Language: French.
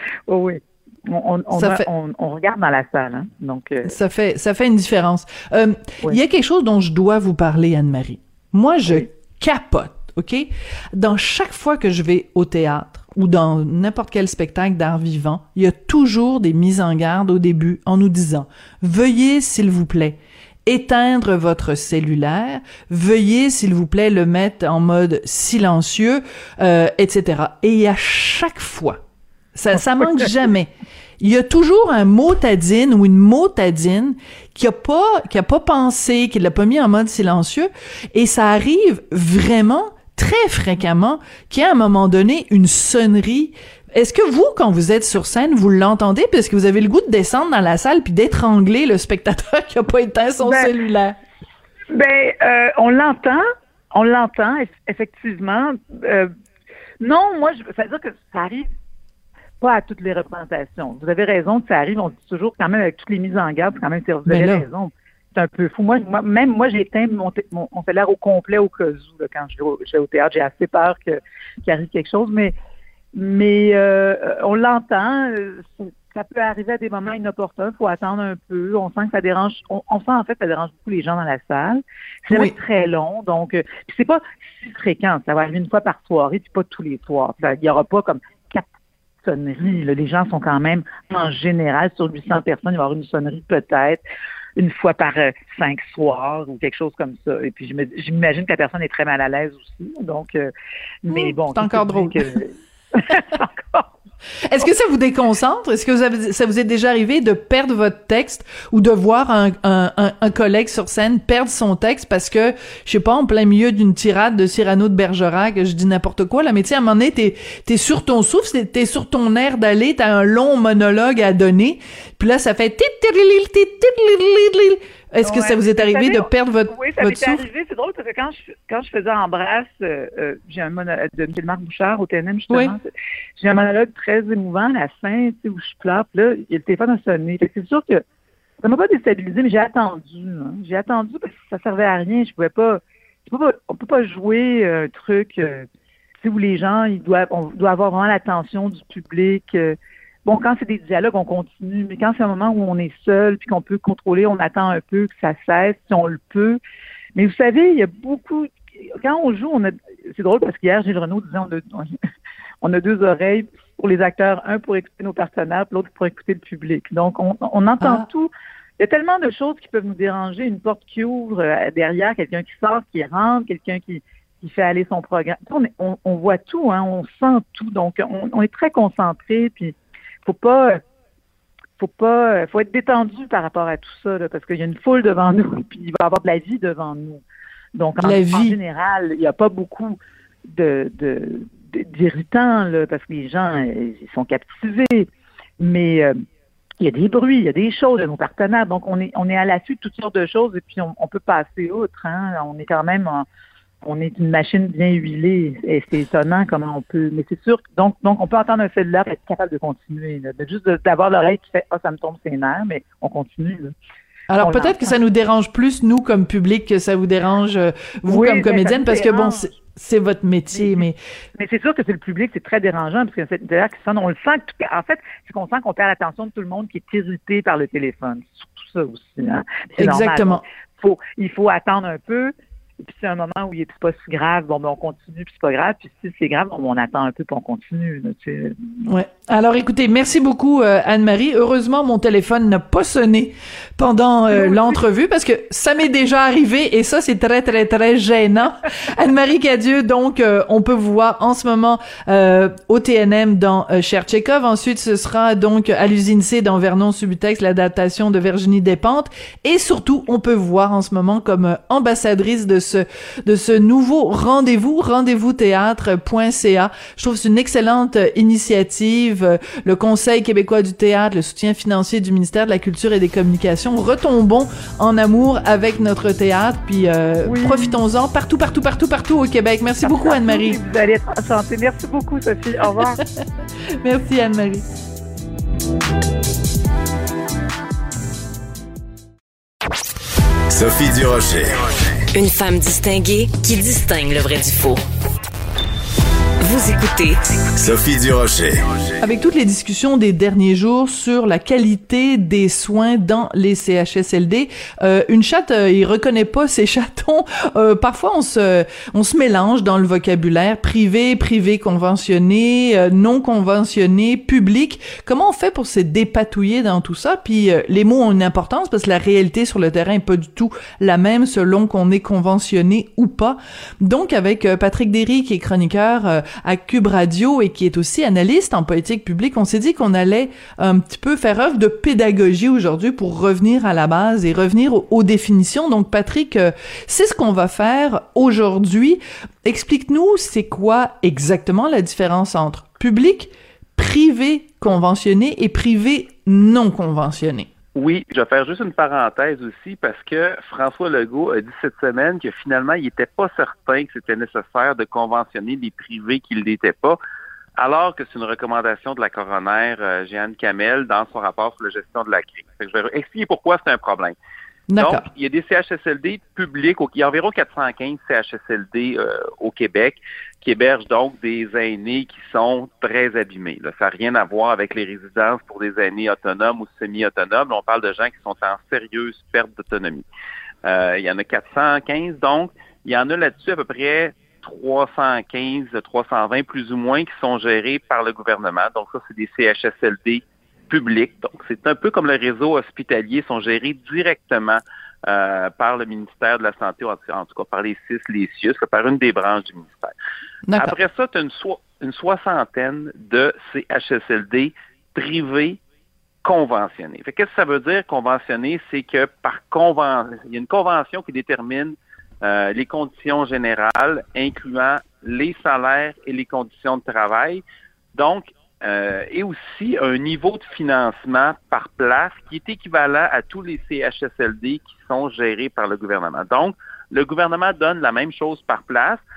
oh, oui. On, on, on, Ça a- fait- on, on regarde dans la salle. Hein? Donc, euh, Ça fait ça fait une différence. Euh, Il Oui. y a quelque chose dont je dois vous parler, Anne-Marie. Moi, je Oui. capote, ok? Dans chaque fois que je vais au théâtre ou dans n'importe quel spectacle d'art vivant, il y a toujours des mises en garde au début en nous disant veuillez s'il vous plaît éteindre votre cellulaire, veuillez s'il vous plaît le mettre en mode silencieux, euh, etc. Et à chaque fois, ça, ça manque jamais. Il y a toujours un motadine ou une motadine qui a pas, qui a pas pensé, qui l'a pas mis en mode silencieux, et ça arrive vraiment très fréquemment qu'il y a à un moment donné une sonnerie. Est-ce que vous, quand vous êtes sur scène, vous l'entendez? Parce que vous avez le goût de descendre dans la salle puis d'étrangler le spectateur qui a pas éteint son Ben, cellulaire? Ben, euh, on l'entend, on l'entend, eff- effectivement. Euh, non, moi, je veux dire que ça arrive pas à toutes les représentations. Vous avez raison que ça arrive, on dit toujours quand même avec toutes les mises en garde, quand même, c'est- vous avez raison. C'est un peu fou. Moi, moi- même moi, j'ai éteint mon, mon, mon cellulaire au complet au cas où, là, quand je vais au, je vais au théâtre. J'ai assez peur qu'il arrive quelque chose, mais, mais euh, on l'entend. euh, ça peut arriver à des moments inopportuns. Il faut attendre un peu. On sent que ça dérange. On, on sent en fait que ça dérange beaucoup les gens dans la salle. C'est Oui. très long, donc euh, c'est pas si fréquent. Ça va arriver une fois par soirée, puis pas tous les soirs. Il y aura pas comme là. Les gens sont quand même en général sur 800 personnes. Il va y avoir une sonnerie peut-être une fois par euh, cinq soirs ou quelque chose comme ça. Et puis j'imagine que la personne est très mal à l'aise aussi. Donc, euh, mais Mmh, bon, c'est encore drôle. que- c'est encore Est-ce que ça vous déconcentre? Est-ce que ça vous est déjà arrivé de perdre votre texte ou de voir un, un, collègue sur scène perdre son texte parce que, je sais pas, en plein milieu d'une tirade de Cyrano de Bergerac, je dis n'importe quoi, là, mais tu sais, à un moment donné, t'es, t'es sur ton souffle, t'es sur ton air d'aller, t'as un long monologue à donner, puis là, ça fait... Est-ce que Ouais. ça vous est arrivé savez, de perdre votre, Oui, ça souffle? arrivé. C'est drôle parce que quand je, quand je faisais Embrasse, euh, euh, j'ai un monologue de Michel Marc Bouchard au TNM, justement. Oui. J'ai un monologue très émouvant à la fin, tu sais, où je pleure. Puis là, il y a le téléphone a sonné. Fait que c'est sûr que ça m'a pas déstabilisé, mais j'ai attendu. hein. J'ai attendu parce que ça servait à rien. Je pouvais pas. je pas on peut pas jouer un truc euh, où les gens, ils doivent, on doit avoir vraiment l'attention du public. euh, Bon, quand c'est des dialogues, on continue, mais quand c'est un moment où on est seul, puis qu'on peut contrôler, on attend un peu que ça cesse, si on le peut. Mais vous savez, il y a beaucoup. Quand on joue, on a. C'est drôle parce qu'hier, Gilles Renaud disait on a, on a deux oreilles. pour les acteurs, un pour écouter nos partenaires, l'autre pour écouter le public. Donc, on, on entend Ah. tout. Il y a tellement de choses qui peuvent nous déranger. Une porte qui ouvre euh, derrière, quelqu'un qui sort, qui rentre, quelqu'un qui, qui fait aller son programme. On, on voit tout, hein, on sent tout. Donc, on, on est très concentré. Puis, faut pas, faut pas, faut être détendu par rapport à tout ça, là, parce qu'il y a une foule devant nous, puis il va y avoir de la vie devant nous. Donc, en, La en vie. général, il n'y a pas beaucoup de, de, de- d'irritants, là, parce que les gens, ils sont captivés. Mais euh, il y a des bruits, il y a des choses de nos partenaires. Donc, on est, on est à l'affût de toutes sortes de choses et puis on, on peut passer outre. Hein. On est quand même, en- on est une machine bien huilée et c'est étonnant comment on peut. Mais c'est sûr, que- donc, donc on peut entendre un cellulaire et être capable de continuer. là. De juste d'avoir l'oreille qui fait « Ah, ça me tombe ses nerfs », mais on continue. là. Alors peut-être que ça nous dérange plus, nous, comme public, que ça vous dérange, euh, vous, Oui, comme ça comédienne, parce que bon, c'est votre métier, mais Mais c'est sûr que c'est le public, c'est très dérangeant, parce que c'est d'ailleurs que ça, on le sent. en fait, c'est qu'on sent qu'on perd l'attention de tout le monde qui est irrité par le téléphone. C'est surtout ça aussi. Hein? Normal. exactement. faut, il faut attendre un peu. Et puis c'est un moment où il est pas si grave, bon ben on continue, puis c'est pas grave. Puis si c'est grave, on, on attend un peu, puis on continue. là, tu sais. Ouais. Alors écoutez, merci beaucoup euh, Anne-Marie. Heureusement, mon téléphone n'a pas sonné pendant euh, l'entrevue parce que ça m'est déjà arrivé et ça c'est très très très gênant. Anne-Marie Cadieux, donc euh, on peut vous voir en ce moment au TNM dans Cher Tchekhov. Ensuite, ce sera donc à l'usine C dans Vernon Subutex, l'adaptation de Virginie Despentes. Et surtout, on peut vous voir en ce moment comme ambassadrice de ce de ce nouveau rendez-vous, rendez-vous théâtre.ca. Je trouve que c'est une excellente euh, initiative. Le Conseil québécois du théâtre, le soutien financier du ministère de la Culture et des Communications. Retombons en amour avec notre théâtre, puis euh, Oui. profitons-en partout, partout, partout, partout au Québec. Merci beaucoup Anne-Marie. Vous allez être enchantée. Merci beaucoup, Sophie. Au revoir. Merci Anne-Marie. Sophie Durocher. Une femme distinguée qui distingue le vrai du faux. Vous écoutez Sophie Durocher. Avec toutes les discussions des derniers jours sur la qualité des soins dans les CHSLD, euh, une chatte, euh, il reconnaît pas ses chatons. Euh, parfois, on se, on se mélange dans le vocabulaire privé, privé conventionné, euh, non conventionné, public. Comment on fait pour se dépatouiller dans tout ça? Puis euh, les mots ont une importance parce que la réalité sur le terrain est pas du tout la même selon qu'on est conventionné ou pas. Donc, avec euh, Patrick Derry, qui est chroniqueur à Cube Radio et qui est aussi analyste en politique publique, on s'est dit qu'on allait un petit peu faire œuvre de pédagogie aujourd'hui pour revenir à la base et revenir aux, aux définitions. Donc, Patrick, euh, c'est ce qu'on va faire aujourd'hui. Explique-nous, c'est quoi exactement la différence entre public, privé conventionné et privé non conventionné? Oui, je vais faire juste une parenthèse aussi parce que François Legault a dit cette semaine que finalement, il n'était pas certain que c'était nécessaire de conventionner les privés qui ne l'étaient pas, alors que c'est une recommandation de la coroner euh, Jeanne Camel dans son rapport sur la gestion de la crise. Je vais expliquer pourquoi c'est un problème. Donc, il y a des CHSLD publics, il y a environ 415 CHSLD euh, au Québec qui hébergent donc des aînés qui sont très abîmés. Là. Ça n'a rien à voir avec les résidences pour des aînés autonomes ou semi-autonomes. On parle de gens qui sont en sérieuse perte d'autonomie. Euh, il y en a 415, donc il y en a là-dessus à peu près 315, 320 plus ou moins qui sont gérés par le gouvernement. Donc ça, c'est des CHSLD publics. Donc c'est un peu comme le réseau hospitalier, sont gérés directement euh, par le ministère de la Santé, en, en tout cas par les CIS, les CIUS, par une des branches du ministère. Après ça, tu as une, so- une soixantaine de CHSLD privés conventionnés. Fait, Qu'est-ce que ça veut dire conventionné? C'est que par convention, il y a une convention qui détermine euh, les conditions générales, incluant les salaires et les conditions de travail. Donc, euh, et aussi un niveau de financement par place qui est équivalent à tous les CHSLD qui sont gérés par le gouvernement. Donc, le gouvernement donne la même chose par place.